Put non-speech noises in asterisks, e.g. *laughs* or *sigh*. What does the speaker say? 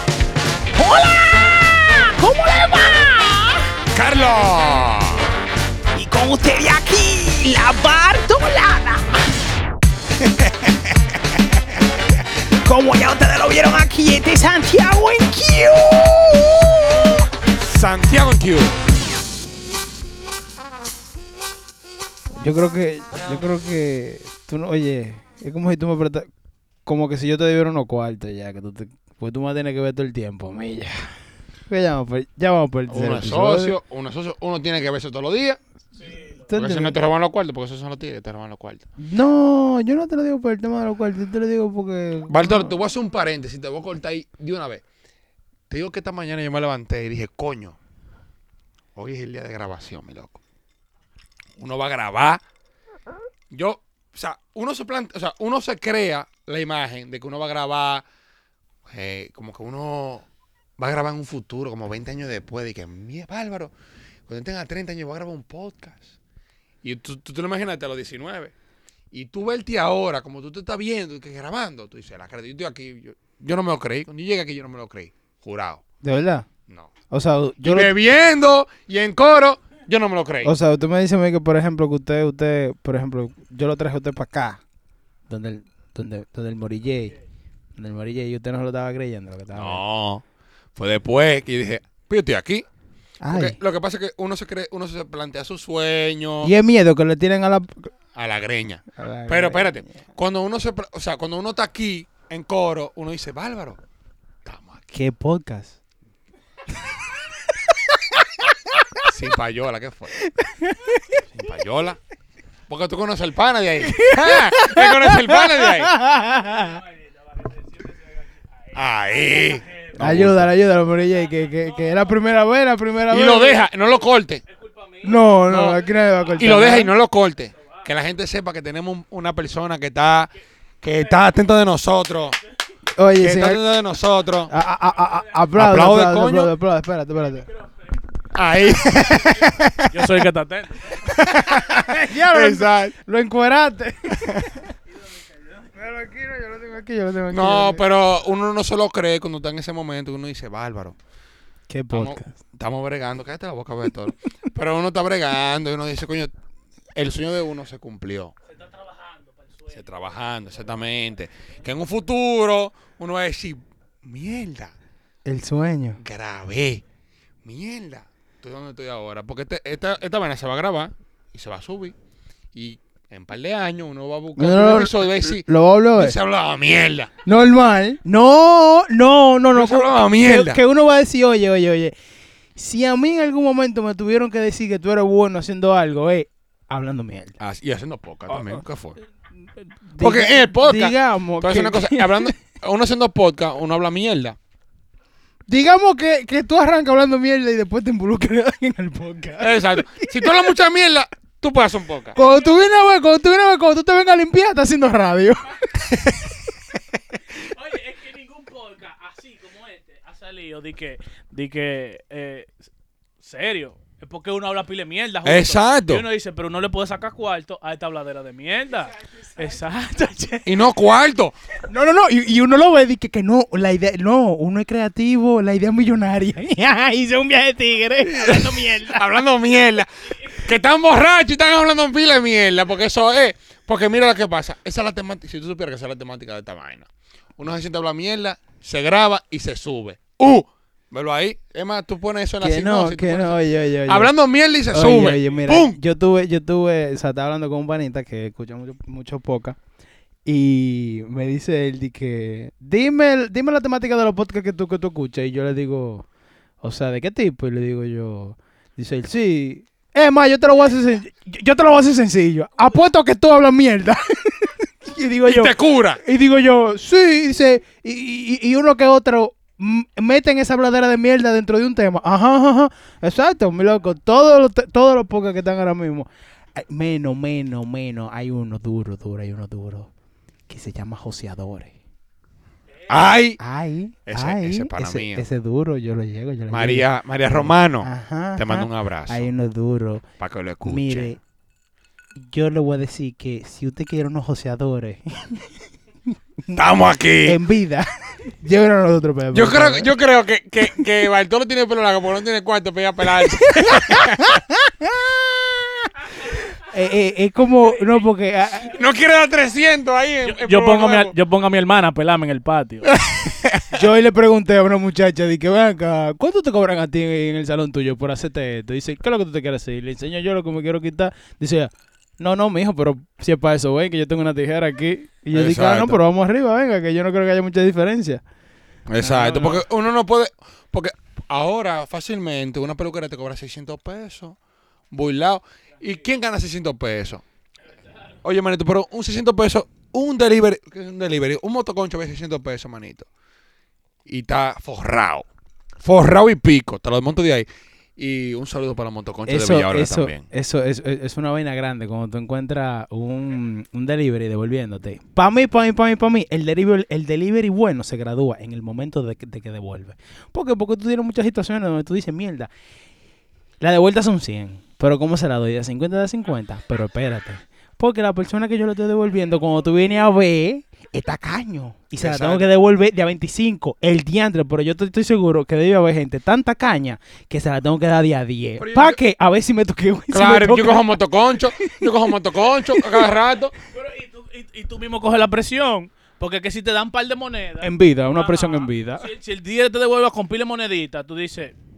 ¡Hola! ¿Cómo le va? ¡Carlos! Y con usted aquí, la Bartolana. *laughs* Como ya ustedes lo vieron aquí, este Santiago en Q. Santiago Q. Yo creo que, yo creo que, tú no, oye, es como si tú me prestas, como que si yo te debiera unos cuartos ya, que tú te, pues tú me vas a tener que ver todo el tiempo, milla. *laughs* Que Ya vamos por, ya vamos por el tercer Uno es episodio. socio, uno es socio, uno tiene que verse todos los días. ¿Tú Porque si no entiendes? te roban los cuartos, porque esos son los tigres, te roban los cuartos. No, yo no te lo digo por el tema de los cuartos, yo te lo digo porque... Bartolo, te voy a hacer un paréntesis, te voy a cortar ahí de una vez. Te digo que esta mañana yo me levanté y dije, coño, hoy es el día de grabación, mi loco. Uno va a grabar. Yo, o sea, uno se plantea, o sea, uno se crea la imagen de que uno va a grabar, eh, como que uno va a grabar en un futuro, como 20 años después, y que, mía, bárbaro, cuando yo tenga 30 años voy a grabar un podcast. Y tú, tú te lo imaginaste a los 19. Y tú verte ahora, como tú te estás viendo y que grabando, tú dices, la cara, yo estoy aquí, yo, yo no me lo creí. Cuando yo llegué aquí, yo no me lo creí. Jurado. ¿De verdad? No. O sea, Yo yo lo- Bebiendo y en coro, yo no me lo creí. o sea, tú me dices a mí que, por ejemplo, que usted, usted, por ejemplo, yo lo traje a usted para acá, donde el, donde, donde el Morillé, donde el Morillé, y usted no se lo estaba creyendo lo que estaba no. Fue después que yo dije, pero yo estoy aquí. viendo. Porque Ay. lo que pasa es que uno se cree, uno se plantea sus sueños Y es miedo que le tienen a la... a la greña. a la- Pero espérate, cuando uno se, pla- o sea, cuando uno está aquí en coro, uno dice, bárbaro, estamos aquí. ¿Qué podcast? Sin payola, ¿qué fue? Sin payola. Porque tú conoces el pana de *laughs* ahí. ¿Qué conoces el pana de ahí? Ahí. ayúdalo, ayúdalo, Morillé, que, que, que es la primera vez, la primera Y vez. lo deja, no lo corte. No, no, No. aquí nadie va a cortar. Y lo deja y nada. no lo corte. Que la gente sepa que tenemos un- una persona que está que está atenta de nosotros. Que Oye, está señor, atenta de nosotros. a- a- a- a- aplaude, Aplaude, aplaude, coño. aplaude, aplaude, espérate, espérate. *laughs* Ahí. Yo soy el que está atento. Ya lo, *laughs* Exacto. lo *laughs* encueraste. Pero aquí no, yo lo tengo aquí, yo lo tengo aquí. yo lo No, tengo- pero uno no se lo cree cuando está en ese momento. Uno dice, bárbaro. Qué Estamos, podcast. estamos bregando. Cállate la boca, Bertolo. Pero uno está bregando y uno dice, coño, el sueño de uno se cumplió. Se está trabajando Se trabajando, exactamente. Que en un futuro uno va a decir, mierda, El sueño. grabé. Mierda, estoy donde estoy ahora. Porque este- esta, esta vaina se va a grabar y se va a subir. Y en un par de años uno va a buscar No, no, un episodio y va a decir, Lo hablo se hablaba mierda. normal. No, no, no, no. No se hablaba que, mierda. que uno va a decir, oye, oye, oye, si a mí en algún momento me tuvieron que decir que tú eres bueno haciendo algo, eh, hablando mierda. Ah, y haciendo poca también, ¿qué fue? Diga- Porque en el podcast, digamos Te voy a decir que, *laughs* una cosa, hablando, uno haciendo podcast, uno habla mierda. digamos que, que tú arrancas hablando mierda y después te involucras *laughs* en el podcast. Exacto. Si tú hablas mucha mierda, tú puedes hacer un podcast. Cuando tú vienes a ver, cuando tú vienes a ver, cuando tú te vengas a limpiar, estás haciendo *laughs* radio. Oye, es que ningún podcast así como este ha salido de que, de que eh, serio. Es porque uno habla pile mierda. junto. Exacto. Y uno dice, pero no le puede sacar cuarto a esta habladera de mierda. Exacto. *laughs* che. Y no cuarto. No, no, no. Y, y uno lo ve y dice que no, la idea, no, uno es creativo, la idea es millonaria. *laughs* Hice un viaje de *laughs* tigre hablando mierda. Hablando mierda. Que están borrachos y están hablando pila de mierda. Porque eso es. Porque mira lo que pasa. Esa es la temática. Si tú supieras que esa es la temática de esta vaina. Uno se siente a hablar mierda, se graba y se sube. ¡Uh! Velo ahí. Es más, tú pones eso en la Que no, sinopsis, tú que pones- no, oye, oye, oye. Hablando mierda y se Oye, sube. oye, mira, ¡Pum! yo tuve, yo tuve, o sea, estaba hablando con un panita que escucha mucho, mucho poca y me dice él di que dime, el- dime la temática de los podcasts que tú que tú escuchas y yo le digo, o sea, ¿de qué tipo? Y le digo yo, dice él, sí. Es más, yo te lo voy a hacer sen- yo- yo te lo voy a hacer sencillo. Apuesto que tú hablas mierda. *laughs* y digo Y yo, te cura. y digo yo, sí, y dice, y, y- y uno que otro mm, meten esa bladera de mierda dentro de un tema. Ajá, ajá, ajá. Exacto, mi loco. Todos los, te- todos los podcasts que están ahora mismo. Ay, Menos, menos, menos. Hay uno duro, duro, hay uno duro. Que se llama Joseadores. ¡Ay! Ay, Ese- ay, ese pana ese, mío. ese duro, yo lo llego, yo lo llego. María, María Romano, Ajá, te mando ajá. un abrazo Hay uno duro. para que lo escuche. Mire, yo le voy a decir que si usted quiere unos joseadores ¡Estamos aquí! en vida, *laughs* llévenos a nosotros. para- Eh. Yo para- creo, yo creo que, que, que Bartolo tiene pelo largo porque no tiene cuarto para ir *laughs* a pelarse. Eh, eh, es como, no, porque ah, ah, No quiere dar 300 ahí. en- en Yo Pueblo pongo, a mi, Nuevo. al- yo pongo a mi hermana a pelarme en el patio. yo hoy le pregunté a una muchacha, dije, ven acá, ¿cuánto te cobran a ti en el salón tuyo por hacerte esto? Dice, ¿qué es lo que tú te quieres hacer? Le enseño yo lo que me quiero quitar. Dice, ella, no, no, mijo, pero si es para eso, ven, que yo tengo una tijera aquí. Y yo dije, ah, no, Exacto. pero vamos arriba, venga, que yo no creo que haya mucha diferencia. Exacto, No, no. porque uno no puede. Porque ahora fácilmente una peluquera te cobra 600 pesos, burlado. ¿Y quién gana 600 pesos? Oye, manito, pero un 600 pesos, un delivery, ¿qué es un delivery? Un motoconcho vale 600 pesos, manito. Y está forrado. Forrado y pico, te lo desmonto de ahí. Y un saludo para los motoconchos de Eso, Villarreal eso, también. eso es, es- es una vaina grande cuando tú encuentras un, un delivery devolviéndote. Para mí, para mí, para mí, para mí, el delivery, el delivery bueno se gradúa en el momento de que, de que devuelve. ¿Por qué? Porque tú tienes muchas situaciones donde tú dices, mierda, la de vuelta son 100, pero ¿cómo se la doy? ¿De 50 de 50? Pero espérate. Porque la persona que yo le estoy devolviendo, cuando tú vienes a ver, está caño. Y se la Exacto. tengo que devolver de a 25, el diantre. Pero yo te- estoy seguro que debe haber gente tanta caña que se la tengo que dar de a 10. Pero yo- ¿Para qué? A ver si me toque. si me Claro, toca. *laughs* yo cojo motoconcho, yo cojo motoconcho a cada rato. Pero, y, tú, y- y tú mismo coges la presión. Porque es que si te dan un par de monedas. En vida, una Ah. Ajá. presión en vida. Si, si el día te devuelve con pile moneditas, tú dices,